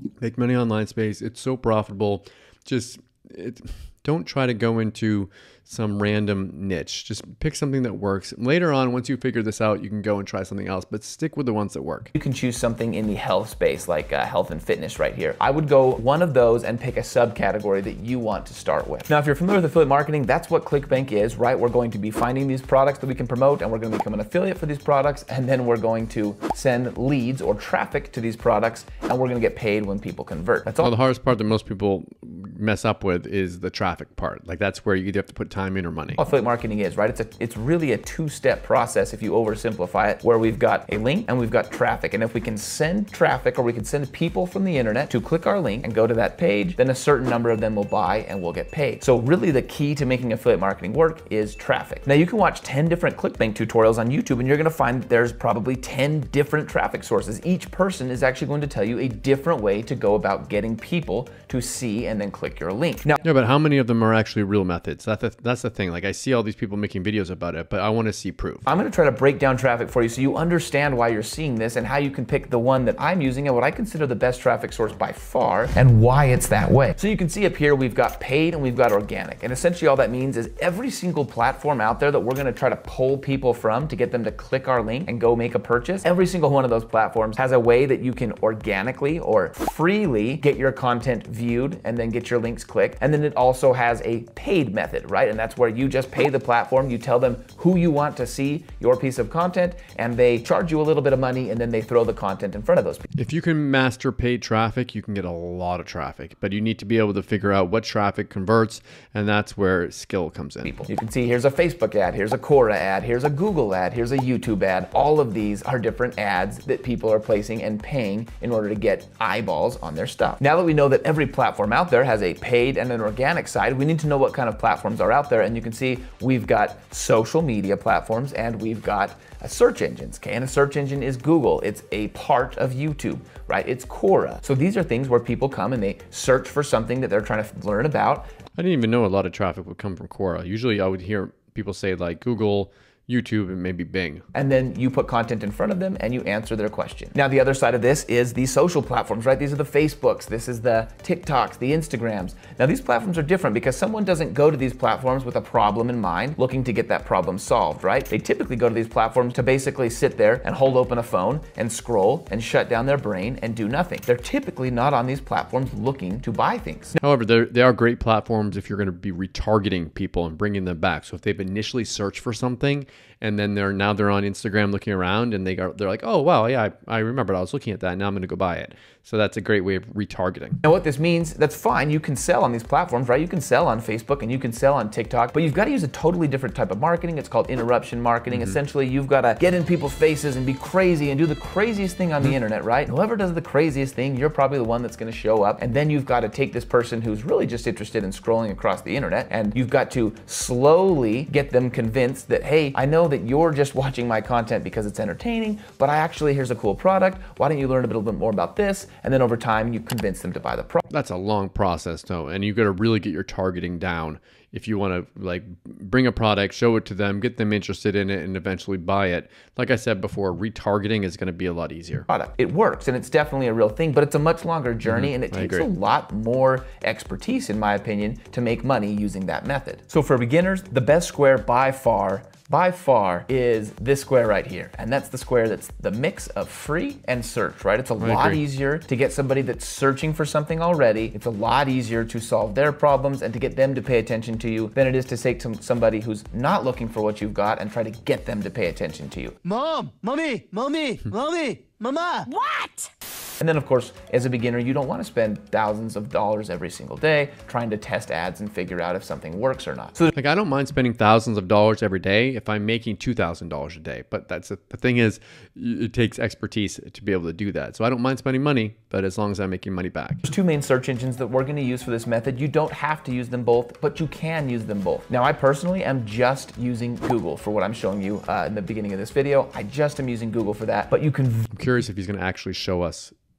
make money online space. It's so profitable. Just it, don't try to go into some random niche. Just pick something that works. Later on, once you figure this out, you can go and try something else, but stick with the ones that work. You can choose something in the health space, like uh, health and fitness right here. I would go one of those and pick a subcategory that you want to start with. Now, if you're familiar with affiliate marketing, that's what ClickBank is, right? We're going to be finding these products that we can promote, and we're going to become an affiliate for these products, and then we're going to send leads or traffic to these products, and we're going to get paid when people convert. That's all. Well, the hardest part that most people mess up with is the traffic part. Like that's where you either have to put time in or money. Affiliate marketing is, right? It's a it's really a two-step process if you oversimplify it, where we've got a link and we've got traffic. And if we can send traffic or we can send people from the internet to click our link and go to that page, then a certain number of them will buy and we'll get paid. So really the key to making affiliate marketing work is traffic. Now you can watch 10 different ClickBank tutorials on YouTube and you're gonna find there's probably 10 different traffic sources. Each person is actually going to tell you a different way to go about getting people to see and then click click your link. Now, Yeah, but how many of them are actually real methods? That's the, that's the thing. Like I see all these people making videos about it, but I want to see proof. I'm gonna try to break down traffic for you so you understand why you're seeing this and how you can pick the one that I'm using and what I consider the best traffic source by far and why it's that way. So you can see up here we've got paid and we've got organic. And essentially all that means is every single platform out there that we're gonna try to pull people from to get them to click our link and go make a purchase, every single one of those platforms has a way that you can organically or freely get your content viewed and then get your links clicked. And then it also has a paid method, right? And that's where you just pay the platform, you tell them who you want to see your piece of content, and they charge you a little bit of money and then they throw the content in front of those people. If you can master paid traffic, you can get a lot of traffic, but you need to be able to figure out what traffic converts, and that's where skill comes in. People. You can see here's a Facebook ad, here's a Quora ad, here's a Google ad, here's a YouTube ad. All of these are different ads that people are placing and paying in order to get eyeballs on their stuff. Now that we know that every platform out there has a paid and an organic side, we need to know what kind of platforms are out there. And you can see we've got social media platforms and we've got search engines. Okay, and a search engine is Google. It's a part of YouTube, right? It's Quora. So these are things where people come and they search for something that they're trying to learn about. I didn't even know a lot of traffic would come from Quora. Usually I would hear people say like Google, YouTube, and maybe Bing. and then you put content in front of them and you answer their question. Now, the other side of this is the social platforms, right? These are the Facebooks, this is the TikToks, the Instagrams. Now, these platforms are different because someone doesn't go to these platforms with a problem in mind, looking to get that problem solved, right? They typically go to these platforms to basically sit there and hold open a phone and scroll and shut down their brain and do nothing. They're typically not on these platforms looking to buy things. However, they're- great platforms if you're going to be retargeting people and bringing them back. So if they've initially searched for something and then they're now they're on Instagram looking around and they go, they're like, oh wow, yeah, I, I remembered I was looking at that. Now I'm going to go buy it. So that's a great way of retargeting. Now, what this means, that's fine. You can sell on these platforms, right? You can sell on Facebook and you can sell on TikTok, but you've got to use a totally different type of marketing. It's called interruption marketing. Mm-hmm. Essentially, you've got to get in people's faces and be crazy and do the craziest thing on the mm-hmm. internet, right? Whoever does the craziest thing, you're probably the one that's going to show up. And then you've got to take this person who's really just interested in scrolling across the internet and you've got to slowly get them convinced that, hey, I know that you're just watching my content because it's entertaining, but I actually, here's a cool product. Why don't you learn a little bit more about this? And then over time, you convince them to buy the product. That's a long process though, and you got to really get your targeting down if you want to like bring a product, show it to them, get them interested in it, and eventually buy it. Like I said before, retargeting is going to be a lot easier. product. It works and it's definitely a real thing, but it's a much longer mm-hmm. journey and it takes a lot more expertise, in my opinion, to make money using that method. So for beginners, the best square by far by far is this square right here. And that's the square that's the mix of free and search, right? It's a lot agree. easier to get somebody that's searching for something already. It's a lot easier to solve their problems and to get them to pay attention to you than it is to take some somebody who's not looking for what you've got and try to get them to pay attention to you. Mom, mommy, mommy, hmm. mommy, mama. What? And then, of course, as a beginner, you don't want to spend thousands of dollars every single day trying to test ads and figure out if something works or not. So Like I don't mind spending thousands of dollars every day if I'm making two thousand dollars a day. But that's the thing is, it takes expertise to be able to do that. So I don't mind spending money, but as long as I'm making money back. there's two main search engines that we're going to use for this method. You don't have to use them both, but you can use them both. Now, I personally am just using Google for what I'm showing you uh, in the beginning of this video. I just am using Google for that, but you can I'm curious if he's going to actually show us